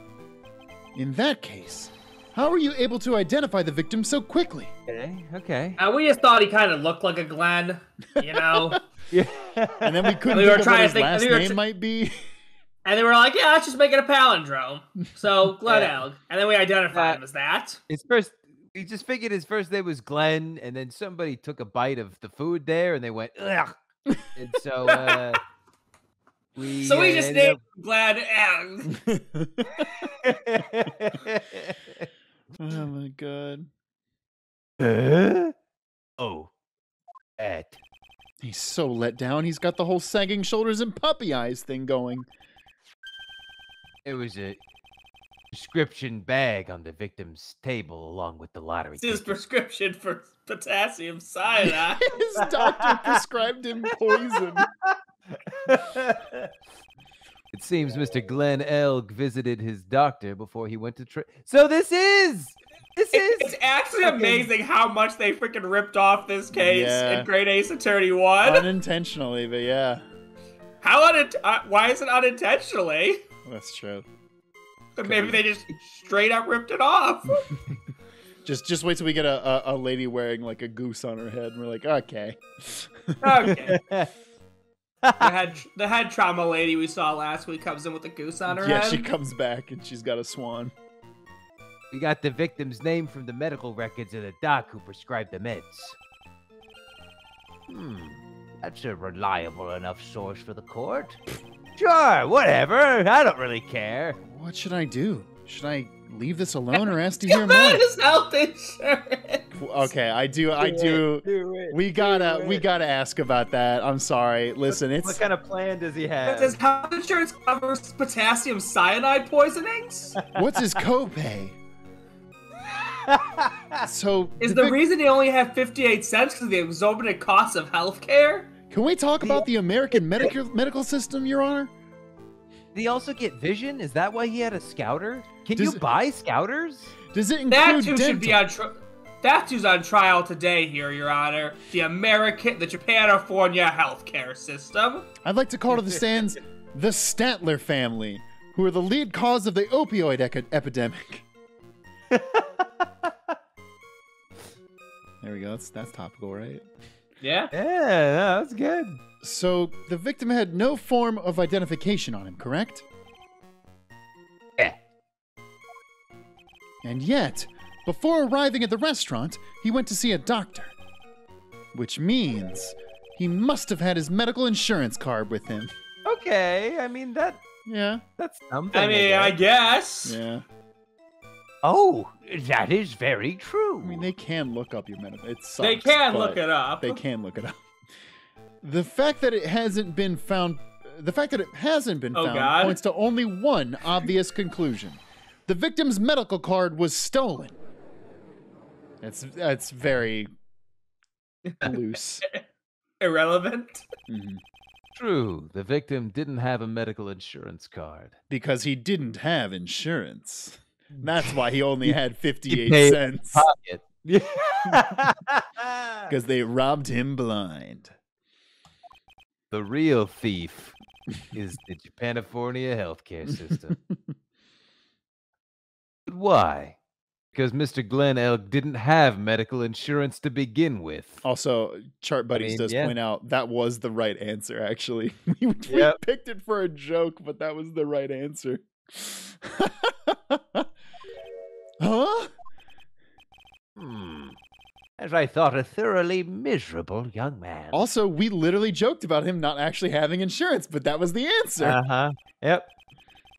In that case, how were you able to identify the victim so quickly? Okay, okay. Uh, we just thought he kind of looked like a Glen, you know. Yeah. And then we couldn't We were think of trying what to his think- last we were name might be. and they were like, "Yeah, let's just make it a palindrome." So Glen Yeah. Elg, and then we identified Uh, him as that. His first, he just figured his first name was Glen, and then somebody took a bite of the food there, and they went, ugh. And so, uh, we. So we uh, just ended named Glen Elg. up- oh my god. Huh? Oh, that. He's so let down, he's got the whole sagging shoulders and puppy eyes thing going. It was a prescription bag on the victim's table, along with the lottery. It's his prescription for potassium cyanide. His doctor prescribed him poison. it seems Mr. Glen Elg visited his doctor before he went to tra- So this is This It- is it's actually fucking- amazing how much they freaking ripped off this case Yeah. in Great Ace Attorney 1. Unintentionally, but yeah, How un- uh, why is it unintentionally? that's true. Maybe they just straight up ripped it off. Just just wait till we get a, a, a lady wearing like a goose on her head, and we're like, okay. okay. The head, the head trauma lady we saw last week comes in with a goose on her yeah, head. she comes back and she's got a swan. we got the victim's name from the medical records of the doc who prescribed the meds. Hmm, that's a reliable enough source for the court. Sure, whatever. I don't really care. What should I do? Should I leave this alone or ask to Give hear that more? his health insurance. Okay, I do. I do. Do it. We gotta. We gotta ask about that. I'm sorry. Listen, What it's what kind of plan does he have? Does health insurance cover potassium cyanide poisonings? what's his copay? So Is the the reason he only had 58 cents because of the exorbitant costs of healthcare? Can we talk about the American medical medical system, Your Honor? Did he also get vision? Is that why he had a scouter? Can Does- you buy scouters? Does it That include too should be on tri- that too's on trial today here, Your Honor. The American, the Japanifornia healthcare system. I'd like to call to the stands the Sackler family, who are the lead cause of the opioid eco- epidemic. there we go. That's that's topical, right? Yeah. Yeah, that's good. So the victim had no form of identification on him, correct? Yeah. And yet, before arriving at the restaurant, he went to see a doctor. Which means he must have had his medical insurance card with him. Okay, I mean that Yeah, that's something. I mean, I guess. yeah. Oh, that is very true. I mean, they can look up your medical. It sucks, They can look it up. They can look it up. The fact that it hasn't been found, the fact that it hasn't been Oh, found, God. points to only one obvious conclusion: the victim's medical card was stolen. That's that's very loose. Irrelevant. Mhm. True, the victim didn't have a medical insurance card. Because he didn't have insurance. That's why he only had fifty-eight paid- cents. Pocket. Yeah. Because they robbed him blind. The real thief is the Japanifornia healthcare system. but why? Because Mr. Glen Elg didn't have medical insurance to begin with. Also, Chart Buddies mean, does yeah. point out that was the right answer, actually. We, we Yep. picked it for a joke, but that was the right answer. huh? As I thought, a thoroughly miserable young man. Also, we literally joked about him not actually having insurance, but that was the answer. Uh huh. Yep.